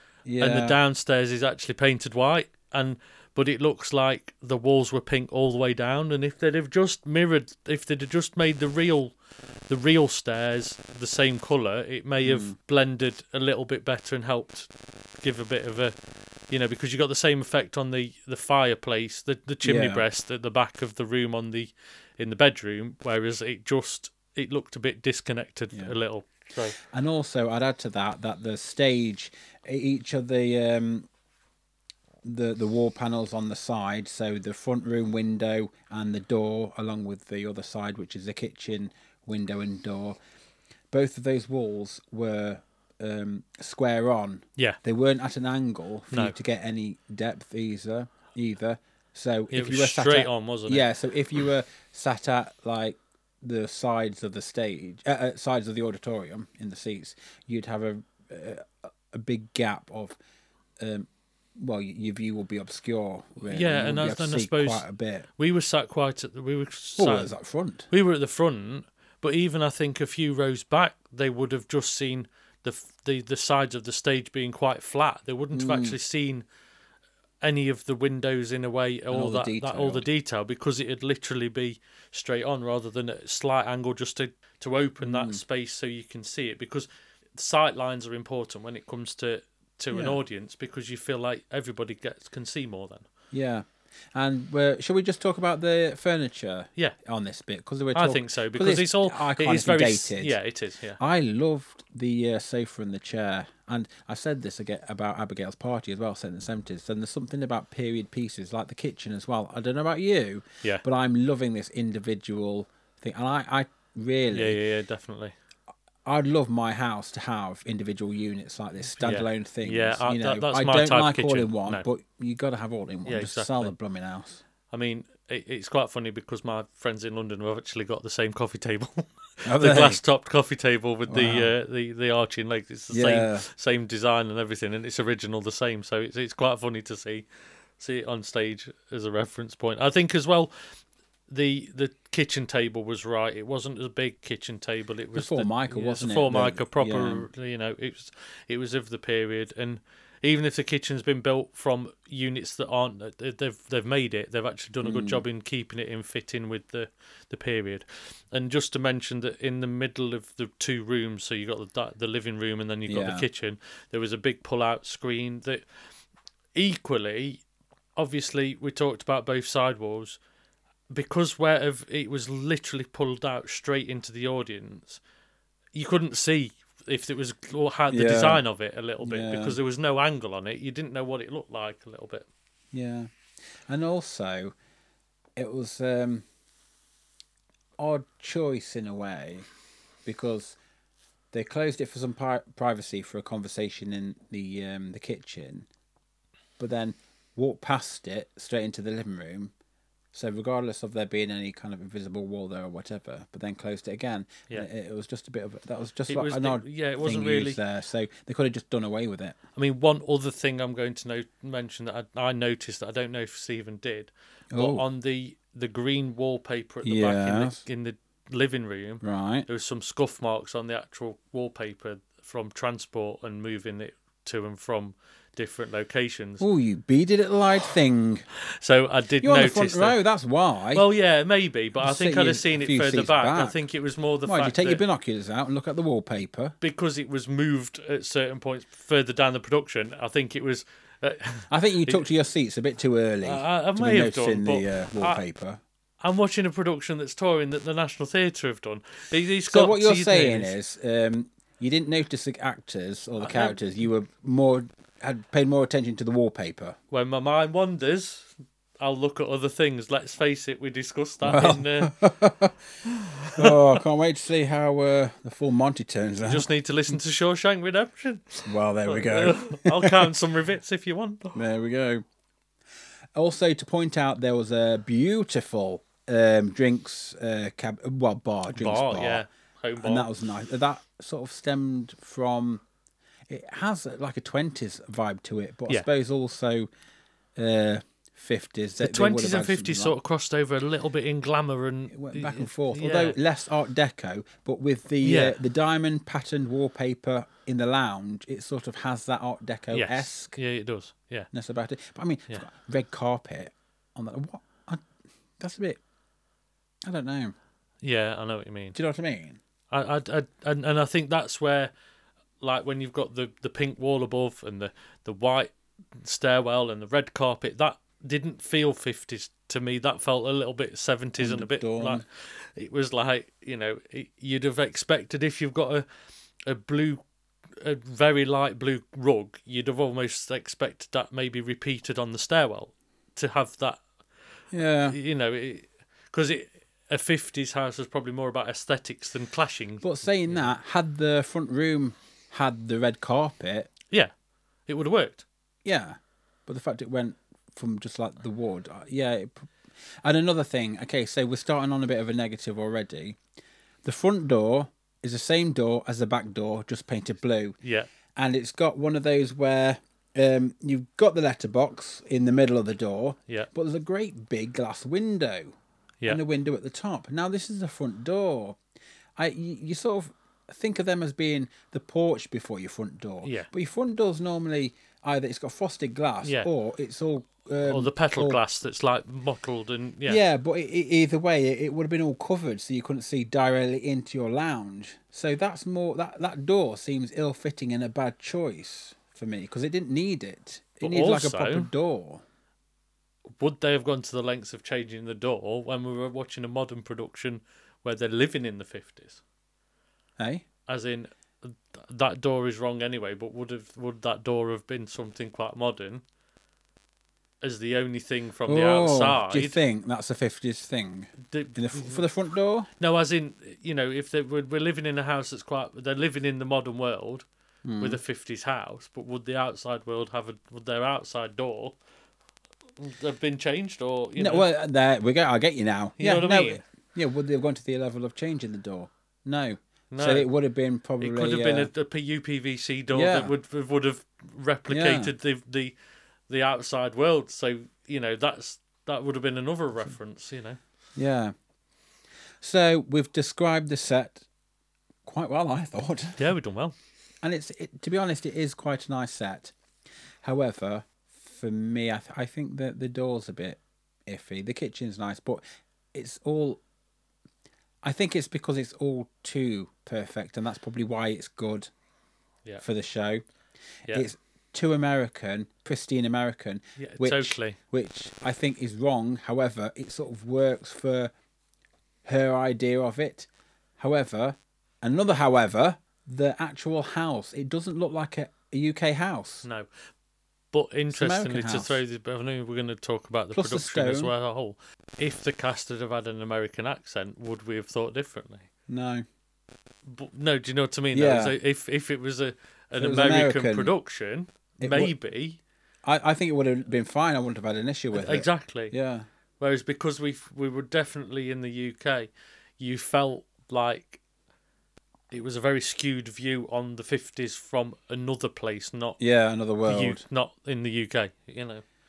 Yeah, and the downstairs is actually painted white. And but it looks like the walls were pink all the way down. And if they'd have just mirrored, if they'd have just made the real, the real stairs the same color, it may Hmm. have blended a little bit better and helped give a bit of a. You know, because you got the same effect on the, the fireplace, the, the chimney Yeah. breast at the back of the room on the in the bedroom, whereas it just it looked a bit disconnected a little. So and also I'd add to that that the stage, e- each of the um, the the wall panels on the side, so the front room window and the door, along with the other side, which is the kitchen window and door, both of those walls were um, square on. yeah, They weren't at an angle for No. you to get any depth either. Either. So It if was you were sat straight at, on, wasn't it? Yeah. So if you were sat at like the sides of the stage, uh, uh, sides of the auditorium in the seats, you'd have a a, a big gap of. Um, well, y- your view will be obscure. Really. Yeah, You wouldn't and be I- able to and I see suppose- quite a bit. we were sat quite at the, we were sat, Well, was up front. we were at the front, but even I think a few rows back, they would have just seen the f- the the sides of the stage being quite flat. They wouldn't Hmm. have actually seen any of the windows in a way, all, all the that, that all the detail. detail, because it'd literally be straight on rather than a slight angle just to to open Hmm. that space so you can see it. Because sight lines are important when it comes to to an Yeah. audience because you feel like everybody gets can see more then. Yeah. And we're, shall we just talk about the furniture? Yeah. On this bit because we're. I talk- think so 'cause because it's, all it iconic is and very s- dated. yeah it is yeah I loved the uh, sofa and the chair, and I said this again about Abigail's party as well, set in the seventies. And there's something about period pieces, like the kitchen as well. I don't know about you, Yeah. but I'm loving this individual thing, and I, I really, yeah yeah yeah definitely. I'd love my house to have individual units like this, standalone things. Yeah, I- you know, that- that's I my don't type of like all kitchen. in one, No. but you got to have all in one. Yeah, Just sell exactly. the blooming house. I mean, it, it's quite funny because my friends in London have actually got the same coffee table, Have the they? glass topped coffee table with the uh, the the arching legs. It's the Yeah. same same design and everything, and it's original, the same. So it's it's quite funny to see see it on stage as a reference point. I think as well. The the kitchen table was right. It wasn't a big kitchen table. It was Formica, wasn't it? the The- Formica yeah. proper you know it was it was of the period and even if the kitchen's been built from units that aren't they- they've they've made it they've actually done a Mm. good job in keeping it in fitting with the the period and just to mention that in the middle of the two rooms so you got the di- the living room and then you've got Yeah. the kitchen there was a big pull out screen that equally obviously we talked about both sidewalls because where of it was literally pulled out straight into the audience you couldn't see if it was or had the Yeah. design of it a little bit Yeah. because there was no angle on it you didn't know what it looked like a little bit Yeah, and also, it was um odd choice in a way because they closed it for some pri- privacy for a conversation in the um, the kitchen, but then walked past it straight into the living room. So regardless of there being any kind of invisible wall there or whatever, but then closed it again. Yeah. And it, it was just a bit of that was just It like was an the- odd yeah, it wasn't thing used really- there. So they could have just done away with it. i mean one other thing i'm going to no- mention that I, I noticed that i don't know if stephen did Oh. but on the the green wallpaper at the back Yes. in the, in the living room Right. there was some scuff marks on the actual wallpaper from transport and moving it to and from different locations. Oh, you beaded little eyed thing. So I did You're on the notice front that. row, that's why. Well, yeah, maybe, but I Just think sit I'd you have seen a it few further seats back. I back. think it was more the why did you fact take your that binoculars out and look at the wallpaper? because it was moved at certain points further down the production. I think it was. Uh, I think you took to your seats a bit too early I- I to may be have noticing done, the uh, but I- wallpaper. I'm watching a production that's touring that the National Theatre have done. They- they've so got what you're to saying use- is, um, you didn't notice the actors or the characters. You were more had paid more attention to the wallpaper. when my mind wanders, I'll look at other things. Let's face it, we discussed that in. Uh, oh, I can't wait to see how uh, the full Monty turns out. just need to listen to Shawshank Redemption. Well, there we go. I'll count some rivets if you want. There we go. Also, to point out, there was a beautiful um, drinks uh, cab, well, bar, drinks bar, Bar, yeah, home bar. and that was nice. That sort of stemmed from. It has uh, like a twenties vibe to it, but I Yeah. suppose also uh, fifties. the twenties and fifties sort of crossed over a little bit in glamour and went back and forth, Yeah. although less Art Deco, but with the Yeah. uh, the diamond patterned wallpaper in the lounge, it sort of has that Art Deco Yes. esque Yeah, it does. Yeah, ness about it. But I mean, it's got red carpet on that. What? I, that's a bit. I don't know. yeah, I know what you mean. Do you know what I mean? I, I, I, and, and I think that's where, like, when you've got the, the pink wall above and the, the white stairwell and the red carpet, that didn't feel 50s to me. That felt a little bit 70s and a bit Underdone. like it was like, you know, it, you'd have expected if you've got a, a blue, a very light blue rug, you'd have almost expected that maybe repeated on the stairwell to have that Yeah. you know, because it, a 50s house was probably more about aesthetics than clashing. But saying that, had the front room had the red carpet, yeah, it would have worked. yeah. But the fact it went from just like the wood, uh, yeah. It, p- and another thing, okay, so we're starting on a bit of a negative already. The front door is the same door as the back door, just painted blue. Yeah, and it's got one of those where um, you've got the letterbox in the middle of the door, Yeah. but there's a great big glass window yeah, and a window at the top. Now this is the front door. I you, you sort of think of them as being the porch before your front door. Yeah. But your front door's normally either it's got frosted glass Yeah. or it's all um, or the petal all- glass that's like mottled and yeah, Yeah. but it, it, either way, it, it would have been all covered, so you couldn't see directly into your lounge. So that's more that that door seems ill-fitting and a bad choice for me because it didn't need it. It But needs like a also- proper door. Would they have gone to the lengths of changing the door when we were watching a modern production where they're living in the 50s? Hey, As in, th- that door is wrong anyway. But would have would that door have been something quite modern? As the only thing from the outside, Oh, do you think that's a fifties thing Th- in the, f- for the front door? No, as in, you know, if they were, we're living in a house that's quite, they're living in the modern world Hmm. with a fifties house, but would the outside world have a, would their outside door have been changed or you no, know? well, uh, there we go. I get you now. You yeah, know what I no, mean? yeah. Would they have gone to the level of changing the door? No. So No. it would have been probably. it could have been uh, a, a UPVC door Yeah. that would would have replicated the the the outside world. So you know that's that would have been another reference. You know, Yeah. So we've described the set quite well, I thought, yeah, we've done well. and it's it, to be honest, it is quite a nice set. However, for me, I, th- I think that the door's a bit iffy. The kitchen's nice, but it's all. I think it's because it's all too perfect, and that's probably why it's good Yeah. for the show. Yeah. It's too American, pristine American, Yeah, which totally. which I think is wrong. However, it sort of works for her idea of it. However, another however, the actual house, it doesn't look like a, a UK house. No. But interestingly, to House. throw this, but I know we're going to talk about the Plus the production as stone. well as a whole. If the cast had have had an American accent, would we have thought differently? No. But no, do you know what I mean? Yeah. So if if it was a an it was American, American, production, it would- maybe I, I think it would have been fine. I wouldn't have had an issue with it. exactly. Yeah. Whereas because we we were definitely in the UK, you felt like it was a very skewed view on the fifties from another place, not Yeah, another world. the U, not in the UK. You know,